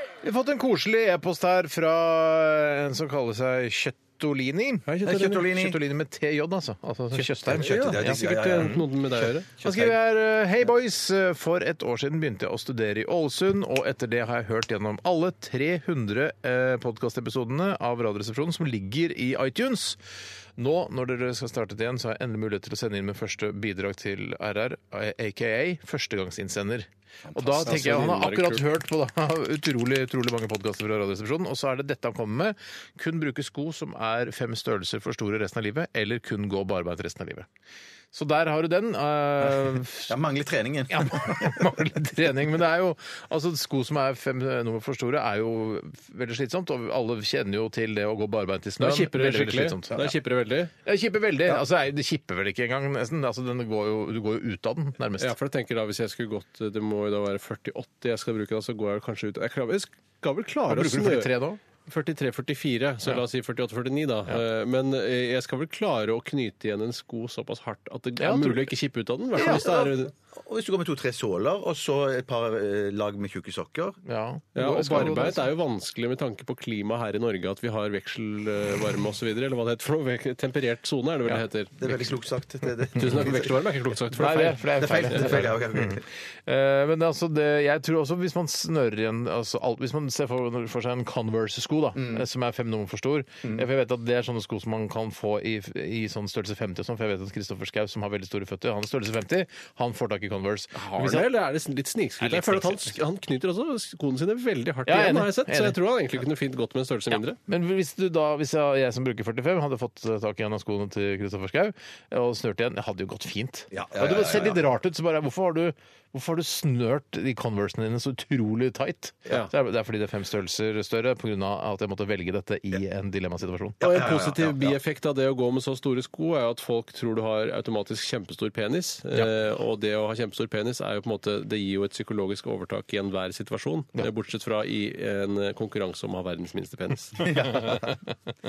Vi har fått en koselig e-post her fra en som kaller seg Kjøttolini. Kjøttolini. Kjøttolini. Kjøttolini med TJ, altså. altså Tjøstheim. Kjøtt- Ja, det er ja. sikkert, eh, Noe med deg å gjøre. Han skriver her Hei boys, eh, for et år siden begynte jeg å studere i Ålesund, og etter det har jeg hørt gjennom alle 300 podkastepisodene av Radioresepsjonen som ligger i iTunes. Nå når dere skal starte igjen, så har jeg endelig mulighet til å sende inn min første bidrag til RR, aka førstegangsinnsender. Og da tenker jeg Han har akkurat hørt på da, utrolig utrolig mange podkaster fra Radioresepsjonen, og så er det dette han kommer med. Kun bruke sko som er fem størrelser for store resten av livet, eller kun gå barbeint resten av livet. Så der har du den. eh, Jeg mangler treningen. ja, mangler trening. Men det er jo altså sko som er fem eh, nummer for store, er jo veldig slitsomt. Og alle kjenner jo til det å gå barbeint i Da snøen. kipper det Veldig, veldig skikkelig. slitsomt. Da Ja. kipper det veldig. Det kipper veldig. Altså, det er- det kipper vel ikke engang, nesten. Altså, den går jo, du går jo ut av den, nærmest. Ja, for jeg tenker da, Hvis jeg skulle gått Det må jo da være 48 jeg skal bruke, da, så går jeg kanskje ut Jeg klarer- jeg skal vel Hva klare å bruker du snø... for de tre nå? 43-44, så la oss si 48-49, da. Eh, Men eh, jeg skal vel klare å knyte igjen en sko såpass hardt at det Ja, er tror- mulig å ikke kippe ut av den? i hvert fall hvis det er- Og hvis du går med to-tre såler, og så et par eh, lag med tjukke sokker Ja, Ja, Gå- og skal- Barbeid er jo vanskelig med tanke på klima her i Norge, at vi har vekselvarme osv. Eller hva det heter for noe. Vek- Temperert sone er det vel det heter. Det er veldig klokt sagt. Det, det. Tusen takk. Vekselvarme er ikke klokt sagt, for Nei, det det er er, feil. for det er feil. Det er feil, ja, ok, ok. Eh, men altså det, jeg tror også hvis man snører igjen altså alt, Hvis man ser for, for seg en Converse-sko da, Mm. eh, som er fem nummer for stor eh, For jeg vet at det er sånne sko som man kan få i, i sånn størrelse 50 og sånn, For jeg vet at Kristoffer Schau, som har veldig store føtter, han er størrelse 50, han får tak i Converse. Har Hvis han det, jeg- eller er det litt Det er snikskryt? litt Jeg føler at han, han knyter også skoene sine veldig hardt Ja, jeg er igjen, enig. har jeg sett. Så Enig. jeg tror han egentlig kunne fint gått med en størrelse mindre. Men hvis, du da, hvis jeg, jeg som bruker 45 hadde fått eh, tak i en av skoene til Kristoffer Schau eh, og snørt igjen, det hadde jo gått fint. Ja, Det hadde sett litt rart ut. Så bare, hvorfor, har du, hvorfor har du snørt de Conversene dine så utrolig tight? Ja. Så er det det er fordi det er fem størrelser større, pga. at jeg måtte velge dette i en dilemmasituasjon. Og en positiv bieffekt av det å gå med så store sko er jo at folk tror du har automatisk kjempestor penis. Eh, og det å ha kjempestor penis er jo på en måte, det gir jo et psykologisk overtak i enhver situasjon. eh, Bortsett fra i en eh, konkurranse om å ha verdens minste penis.